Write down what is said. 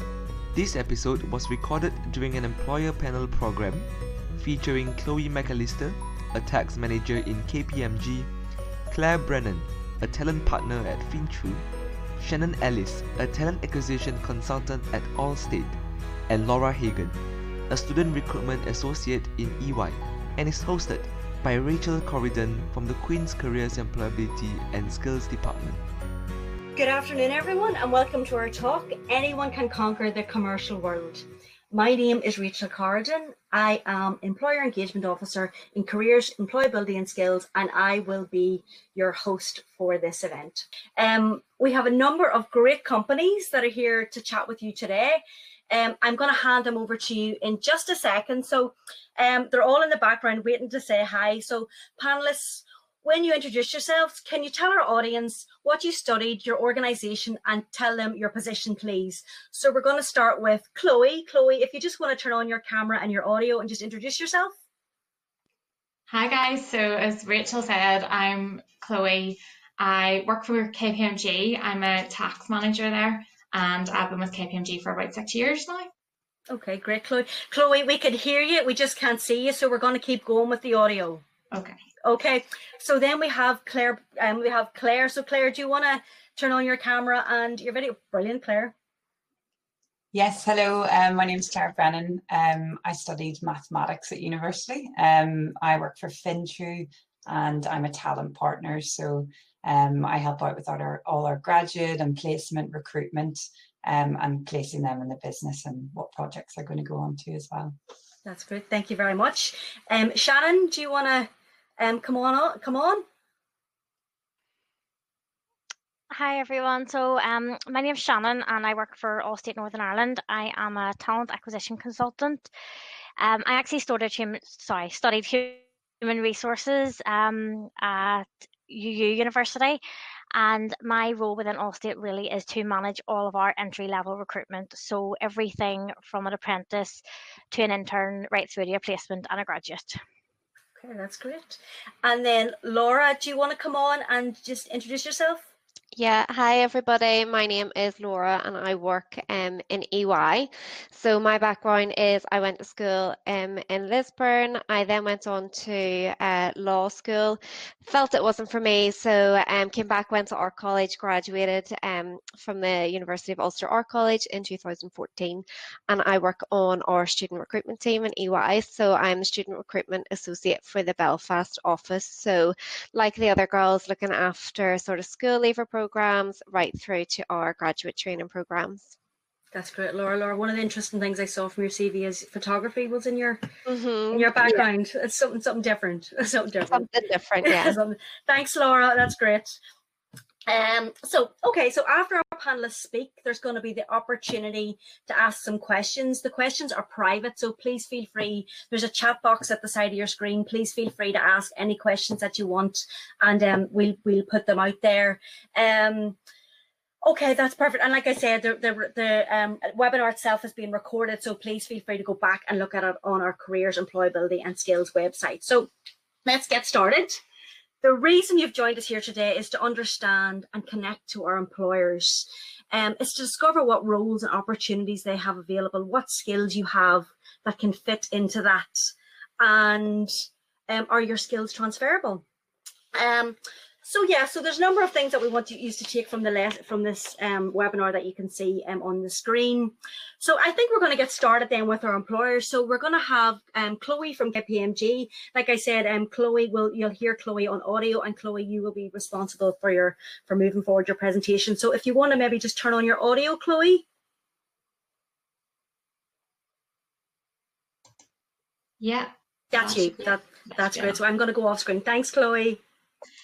This episode was recorded during an employer panel program featuring Chloe McAllister, a tax manager in KPMG, Claire Brennan, a talent partner at Fintrue, Shannon Ellis, a talent acquisition consultant at Allstate, and Laura Hagen, a student recruitment associate in EY, and is hosted by Rachel Corridon from the Queen's Careers Employability and Skills Department. Good afternoon, everyone, and welcome to our talk Anyone Can Conquer the Commercial World. My name is Rachel Corridon. I am Employer Engagement Officer in Careers, Employability and Skills, and I will be your host for this event. Um, we have a number of great companies that are here to chat with you today. Um, I'm going to hand them over to you in just a second. So um, they're all in the background waiting to say hi. So panelists, when you introduce yourselves, can you tell our audience what you studied, your organisation, and tell them your position, please? So we're going to start with Chloe. Chloe, if you just want to turn on your camera and your audio and just introduce yourself. Hi guys, so as Rachel said, I'm Chloe. I work for KPMG. I'm a tax manager there and I've been with KPMG for about six years now. Okay, great, Chloe. Chloe, we can hear you, we just can't see you, so we're going to keep going with the audio. Okay. Okay. So then we have Claire. Um, we have Claire. So Claire, do you want to turn on your camera and your video? Brilliant, Claire. Yes, hello. Um, my name is Claire Brennan. Um, I studied mathematics at university. Um, I work for Fintrue and I'm a talent partner. So um, I help out with all our, all our graduate and placement recruitment um, and placing them in the business and what projects they're going to go on to as well. That's great. Thank you very much. Um, Shannon, do you want to um, come on? Come on. Hi everyone. So um, my name is Shannon and I work for Allstate Northern Ireland. I am a talent acquisition consultant. Um, I actually studied human, sorry, studied human resources um, at UU University. And my role within Allstate really is to manage all of our entry level recruitment. So everything from an apprentice to an intern, right through to a placement and a graduate. Okay, that's great. And then Laura, do you want to come on and just introduce yourself? Yeah, hi everybody. My name is Laura and I work um, in EY. So my background is I went to school um, in Lisburn. I then went on to uh, law school. Felt it wasn't for me, so um, came back, went to Art College, graduated um, from the University of Ulster Art College in 2014, and I work on our student recruitment team in EY. So I'm the student recruitment associate for the Belfast office. So like the other girls, looking after sort of school leaver programs right through to our graduate training programs. That's great, Laura. Laura, one of the interesting things I saw from your CV is photography was in your Mm-hmm. in your background. Yeah. It's something something different. Something different. Something different, yeah. Thanks, Laura. That's great. Um, so okay, so after our panelists speak, there's going to be the opportunity to ask some questions. The questions are private, so please feel free. There's a chat box at the side of your screen. Please feel free to ask any questions that you want, and um, we'll we'll put them out there. Um, Okay, that's perfect. And like I said, the the, the um, webinar itself has been recorded, so please feel free to go back and look at it on our careers, employability and skills website. So let's get started. The reason you've joined us here today is to understand and connect to our employers. Um, it's to discover what roles and opportunities they have available, what skills you have that can fit into that, and um, are your skills transferable? Um, so yeah, so there's a number of things that we want to use to take from the left from this um, webinar that you can see um, on the screen. So I think we're going to get started then with our employers. So we're going to have um, Chloe from KPMG. Like I said, um, Chloe will you'll hear Chloe on audio, and Chloe, you will be responsible for your for moving forward your presentation. So if you want to maybe just turn on your audio, Chloe. Yeah. That's you. That, that's great. So I'm going to go off screen. Thanks, Chloe.